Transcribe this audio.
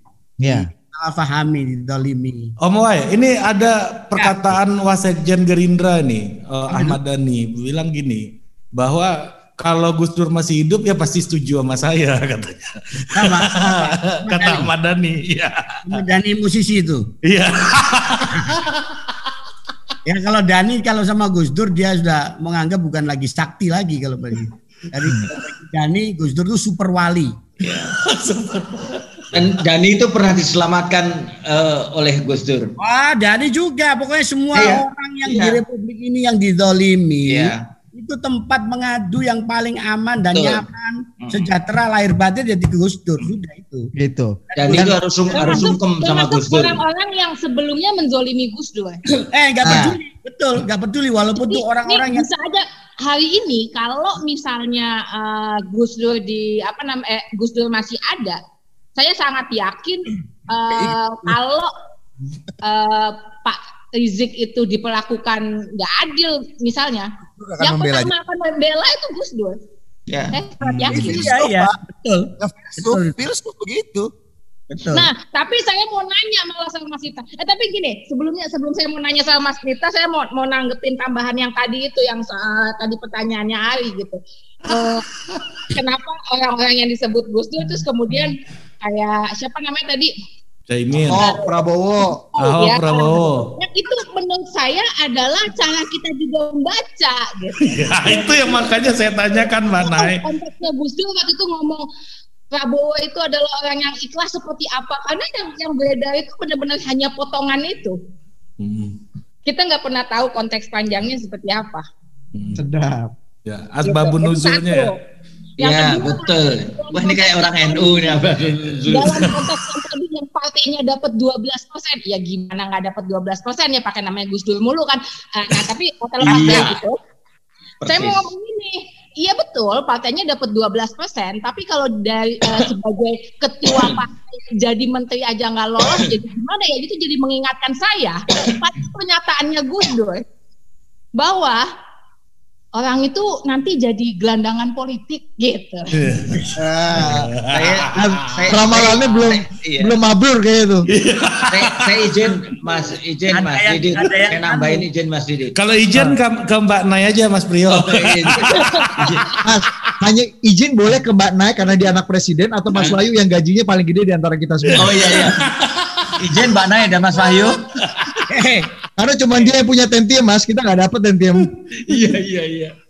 Ya. salah fahami didolimi. Om Wai, ini ada perkataan Wasekjen Gerindra nih, eh, Ahmad Dhani bilang gini, bahwa kalau Gus Dur masih hidup ya pasti setuju sama saya katanya. sama Kata Ahmad Dhani, iya. Dani musisi itu Iya. Ya kalau Dani kalau sama Gus Dur dia sudah menganggap bukan lagi sakti lagi kalau bagi. Dari bagi Dani Gus Dur itu super wali. Dan Dani itu pernah diselamatkan eh, oleh Gus Dur. Wah Dani juga pokoknya semua Iya. orang yang Iya. di Republik ini yang didolimi Iya. Itu tempat mengadu yang paling aman dan Betul. nyaman sejahtera lahir batin jadi Gus Dur sudah itu. Gitu. Dani itu harus sung- harus sungkem sama Gus Dur. orang-orang yang sebelumnya menzolimi Gus Dur. Eh nggak Ah. peduli betul nggak peduli walaupun tuh orang-orang yang bisa aja hari ini kalau misalnya eh, Gus Dur di apa namanya eh, Gus Dur masih ada, saya sangat yakin eh, kalau eh, Pak Rizik itu diperlakukan nggak adil misalnya, akan yang membela pertama akan membela itu Gus Dur. Ya. Saya sangat yakin. iya iya betul Filsuf, filsuf begitu. betul. Nah, tapi saya mau nanya malah sama Mas Nita. Eh, tapi gini, sebelumnya sebelum saya mau nanya sama Mas Nita, saya mau mau nanggepin tambahan yang tadi itu yang soal tadi pertanyaannya Ari gitu. Eh, kenapa orang-orang yang disebut Gus Dur terus kemudian kayak siapa namanya tadi? Caimin. Oh, Prabowo. Ahok ya. Prabowo. Yang itu menurut saya adalah cara kita juga membaca gitu. Ya, itu yang makanya saya tanyakan Mbak Nay. Konteksnya Gus Dur waktu itu ngomong Prabowo itu adalah orang yang ikhlas seperti apa? Karena yang yang beredar itu benar-benar hanya potongan itu. Hmm. Kita nggak pernah tahu konteks panjangnya seperti apa. Hmm. Sedap. Ya, asbabun Itu nuzulnya ya. Yang Ya, betul. Wah, ini kayak orang NU nih apa? dalam konteks partainya dapat 12 persen, ya gimana nggak dapat 12 persen ya pakai namanya Gus Dur mulu kan. Ah, Nah, tapi terlepas Iya. dari itu, saya mau Persis. ngomong ini. Iya betul, partainya dapat 12 persen, tapi kalau dari eh, sebagai ketua partai jadi menteri aja nggak lolos, jadi gimana ya? Itu jadi mengingatkan saya pada pernyataannya Gus Dur bahwa orang itu nanti jadi gelandangan politik gitu. Ah, Saya, saya, Ramalannya belum iya. belum mabrur kayak itu. saya, saya izin Mas izin Ada Mas yang- Didit. yang Saya nambahin izin Mas Didit. Kalau izin ke, ke Mbak Nay aja Mas Priyo. Oh, izin. Mas, hanya izin boleh ke Mbak Nay karena dia anak presiden atau Mas Wahyu yang gajinya paling gede di antara kita semua. Oh iya iya. Izin Mbak Nay dan Mas Wahyu. Karena cuma dia yang punya tentiem Mas, kita nggak dapet tentiem. Iya iya iya.